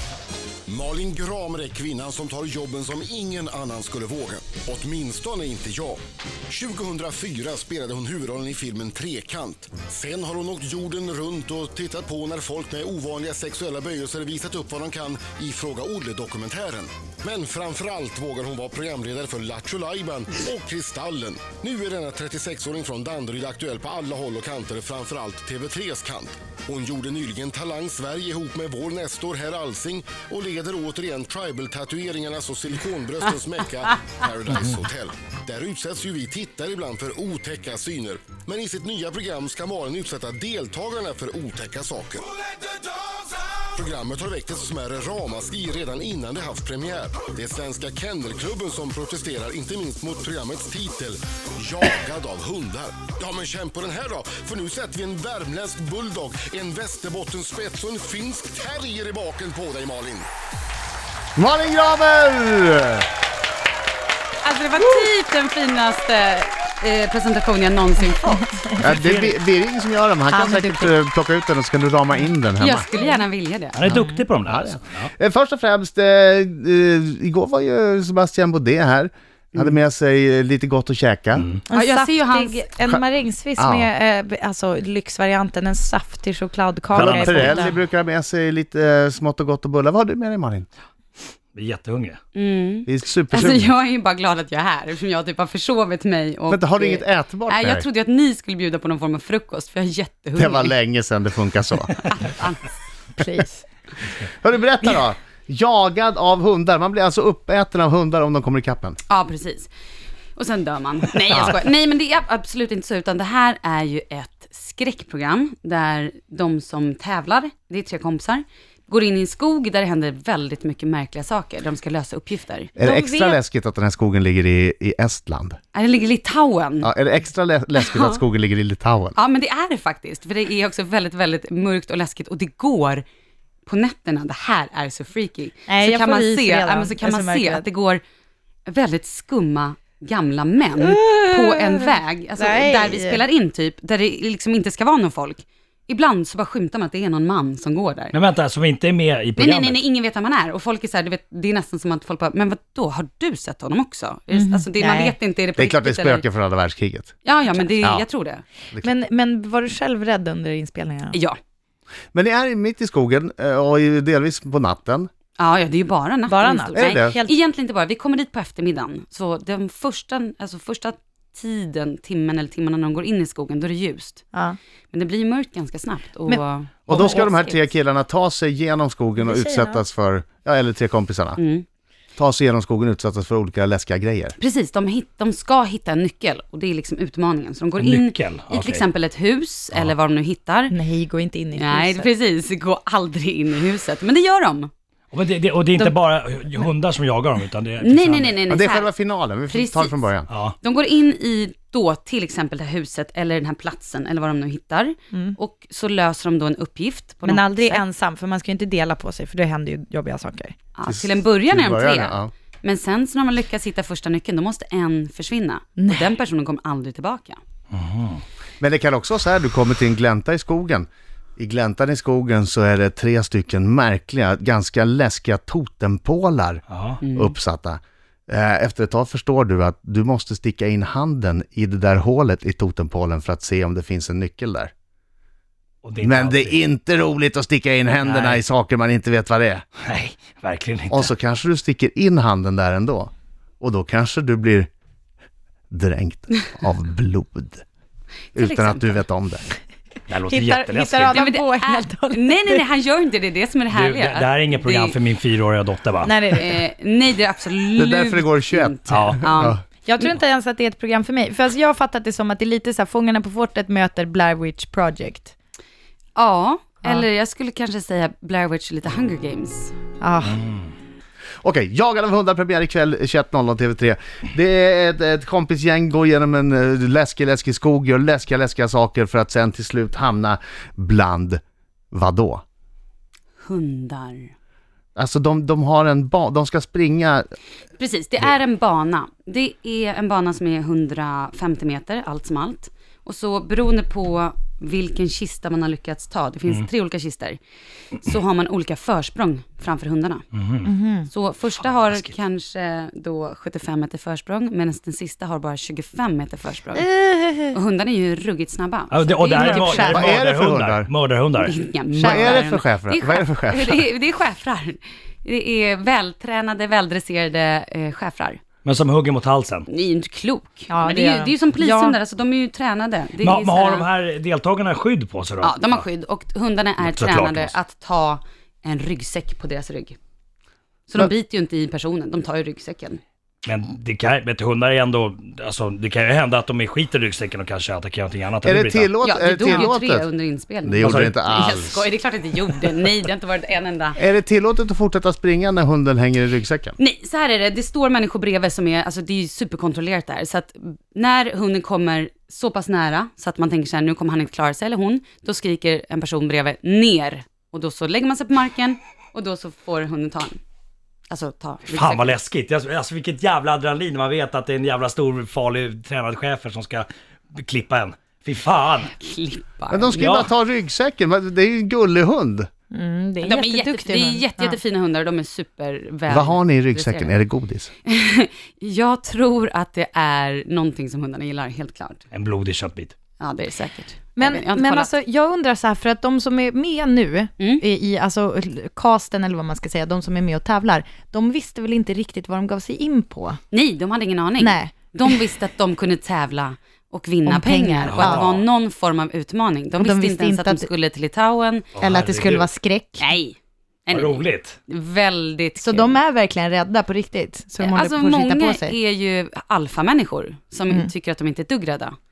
Malin Gramer är kvinnan som tar jobben som ingen annan skulle våga. Åtminstone inte jag. 2004 spelade hon huvudrollen i filmen Trekant. Sen har hon åkt jorden runt och tittat på när folk med ovanliga sexuella böjelser visat upp vad de kan i Fråga Olle-dokumentären. Men framförallt vågar hon vara programledare för Lattjo Lajban och Kristallen. Nu är denna 36-åring från Danderyd aktuell på alla håll och kanter, framförallt TV3s kant. Hon gjorde nyligen Talang Sverige ihop med vår nästor herr Alsing och leder återigen tribal-tatueringarnas och silikonbröstens mecka Paradise Hotel. Där utsätts ju vi tittare ibland för otäcka syner. Men i sitt nya program ska Malin utsätta deltagarna för otäcka saker. Programmet har väckt ett smärre ramaskri redan innan det haft premiär. Det är Svenska Kennelklubben som protesterar, inte minst mot programmets titel Jagad av hundar. Ja, men känn på den här då, för nu sätter vi en värmländsk bulldog, en västerbottenspets och en finsk terrier i baken på dig, Malin. Malin Gramer! Alltså det var typ den finaste eh, presentation jag någonsin fått. Ja, det är Bi- Birging som gör dem. Han kan Han är säkert duktig. eh, plocka ut den och så kan du rama in den hemma. Jag skulle gärna vilja det. Han är duktig på de där. Ja, alltså. Ja. det. Eh, Först och främst, eh, eh, igår var ju Sebastian Baudet här. Hade med sig eh, lite gott att käka. Mm. Ja, En jag ser ju hans... saftig, en marängsviss Ja. med eh, b- alltså, lyxvarianten, en saftig chokladkaka Charlotte i Perrelli botten. brukar ha med sig lite eh, smått och gott och bullar. Vad har du med dig Malin? Vi är jättehungriga. Mm. Vi är Alltså supersugna. jag är ju bara glad att jag är här, eftersom jag typ har försovit mig och... Vänta, har du inget eh, ätbart Nej, med jag dig? trodde ju att ni skulle bjuda på någon form av frukost, för jag är jättehungrig. Det var länge sedan det funkar så. Please. Hörru, berätta då. Jagad av hundar. Man blir alltså uppäten av hundar om de kommer i kappen. Ja, precis. Och sen dör man. Nej, jag skojar. Nej, men det är absolut inte så, utan det här är ju ett skräckprogram där de som tävlar, det är tre kompisar, går in i en skog där det händer väldigt mycket märkliga saker, där de ska lösa uppgifter. Är det De extra vet- läskigt att den här skogen ligger i, i Estland? Ja, Det ligger i Litauen. Ja, är det extra lä- läskigt att skogen ligger i Litauen? Ja, men det är det faktiskt. För det är också väldigt, väldigt mörkt och läskigt och det går på nätterna. Det här är så freaky. Nej, så jag kan får man is se, redan. ja, men så Det är kan så man se märkligt. att det går väldigt skumma gamla män på en väg, alltså, Nej. där vi spelar in typ, där det liksom inte ska vara någon folk. Ibland så bara skymtar man att det är någon man som går där. Men vänta, som inte är med i Nej, nej, programmet? nej, nej, ingen vet vem man är. Och folk är så här, du vet, det är nästan som att folk bara, men vad då har du sett honom också? Är det- Alltså det, man Mhm. Nej. vet inte, är det på Det är klart det är riktigt eller- spöken från andra världskriget. Ja, ja, men det, Ja. jag tror det. Men, men var du själv rädd under inspelningarna? Ja. Men ni är mitt i skogen eh, och ju delvis på natten. Ja, ja, det är ju bara natten. Bara i natt? stort Är sett. det det? Helt, Egentligen inte bara, vi kommer dit på eftermiddagen. Så den första, alltså första tiden, timmen eller timmarna när de går in i skogen, då är det ljust. ja. Men det blir ju mörkt ganska snabbt. Och, Och då ska de här tre killarna ta sig genom skogen och Det är tjejerna. utsättas för, ja eller tre kompisarna, Mm. ta sig genom skogen och utsättas för olika läskiga grejer. Precis, de, hit, de ska hitta en nyckel och det är liksom utmaningen. Så de går En in nyckel? i till Okej. exempel ett hus eller vad de nu hittar. Nej, gå inte in i Nej, huset. precis, gå aldrig in i huset. Men det gör de. Och, men det, det, och det är inte bara hundar som jagar dem, utan det är... liksom- Nej, nej, nej, nej. nej Men det är så här. själva finalen, vi får ta det Precis. från början. Ja. De går in i då till exempel det här huset eller den här platsen eller vad de nu hittar. Och så löser de då en uppgift. På Men något aldrig sätt. ensam, för man ska ju inte dela på sig, för det händer ju jobbiga saker. Ja, till en början är Till de början, tre. ja. Men sen så när man lyckas hitta första nyckeln, då måste en försvinna. Och den personen kommer aldrig tillbaka. Men det kan också vara så här, du kommer till en glänta i skogen. I gläntan i skogen så är det tre stycken märkliga, ganska läskiga totempålar Ja. uppsatta. Eh, Efter ett tag förstår du att du måste sticka in handen i det där hålet i totempålen för att se om det finns en nyckel där. Och det är inte Men det alltid- är inte roligt att sticka in händerna Nej. i saker man inte vet vad det är. Nej, verkligen inte. Och så kanske du sticker in handen där ändå. Och då kanske du blir dränkt av blod. Utan att exempel. du vet om det. Det här låter Hittar, jätteläskigt. hittar Adam men det på är- helt och hållet? Nej, nej, nej, han gör inte det. Det är det som är det Du, härliga. det, det här är inget program för min fyraåriga dotter va? Nej, det är det. Eh, nej, det är absolut Det är därför det går 21. inte. Ja. Ja. Jag tror inte ens att det är ett program för mig. För alltså jag har fattat det som att det är lite så här, Fångarna på fortet möter Blair Witch Project. ja, eller jag skulle kanske säga Blair Witch lite Hunger Games. Ah. Mm. Okej, Jagad av hundar premiär ikväll 21.00 TV3. Det är ett, ett kompisgäng går genom en eh, läskig, läskig skog, gör läskiga, läskiga saker för att sen till slut hamna bland, vadå? Hundar. Alltså de, de har en ba- de ska springa, Precis, det är en bana. Det är en bana som är 150 meter, allt som allt. Och så beroende på vilken kista man har lyckats ta, det Mm. finns tre olika kister, så har man olika försprång framför hundarna. Mhm. Mhm. Så första har kanske då 75 meter försprång, medan den sista har bara 25 meter försprång. Eh. Och hundarna är ju ruggigt snabba. Ja, det, och det här är, Typ mör- det skär. Vad är det för hundar? Mördarhundar. Vad Inga är det mördare. för schäfrar? Det är, Vad är det för schäfrar. schäfrar? Det är, det är schäfrar. Det är vältränade, väldresserade eh, schäfrar. Men som hugger mot halsen. Ni är ju inte klok. Ja, men det det, är är ju, de. det är ju som polishundar, Ja. alltså de är ju tränade. Det är Men, ju men så har de här deltagarna skydd på sig då? Ja, de har skydd och hundarna är Såklart, tränade alltså. att ta en ryggsäck på deras rygg. Så Men- de biter ju inte i personen, de tar ju ryggsäcken. Men det kan, vet, du, hundar är ändå, alltså, det kan ju hända att de är skit i ryggsäcken och kanske attackerar någonting annat. Är eller det blir tillåt, Ja, är det det dog ju tre tillåtet? under inspelningen. Det gjorde Vad sa det du? inte Jag alls. skojar, det är klart att det gjorde. Nej, det har inte varit en enda. Är det tillåtet att fortsätta springa när hunden hänger i ryggsäcken? Nej, så här är det. Det står människor bredvid som är, alltså det är ju superkontrollerat där. Så att när hunden kommer så pass nära så att man tänker så här, nu kommer han inte klara sig eller hon, då skriker en person bredvid ner. Och då så lägger man sig på marken och då så får hunden ta en. Alltså ta. Fan vad läskigt. Alltså, alltså vilket jävla adrenalin när man vet att det är en jävla stor farlig tränad chefer som ska klippa en. Fy fan. Klippa. Men de ska ju Ja. bara ta ryggsäcken, vad- det är ju en gullig hund. Mm, det är De är, jätte, jätteduktiga det är hund. jätte, jättefina hundar och de är superväl... Vad har ni i ryggsäcken? Är det godis? Jag tror att det är någonting som hundarna gillar, helt klart. En blodig köttbit. Ja, det är det säkert. Men, jag vet- jag har inte men kollat. alltså, jag undrar så här, för att de som är med nu Mm. i, i alltså, casten, eller vad man ska säga, de som är med och tävlar, de visste väl inte riktigt vad de gav sig in på? Nej, de hade ingen aning. Nej. De visste att de kunde tävla och vinna Om pengar, pengar. och att det Ja. var någon form av utmaning. De, visste, inte ens att, att- de skulle till Litauen. eller att det skulle herregud. vara skräck. Nej. Nej, Vad nej. roligt. Väldigt Så kul. de är verkligen rädda på riktigt? Så de håller Alltså på att många skita på sig? är ju alfamänniskor som tycker att de inte är ett dugg rädda.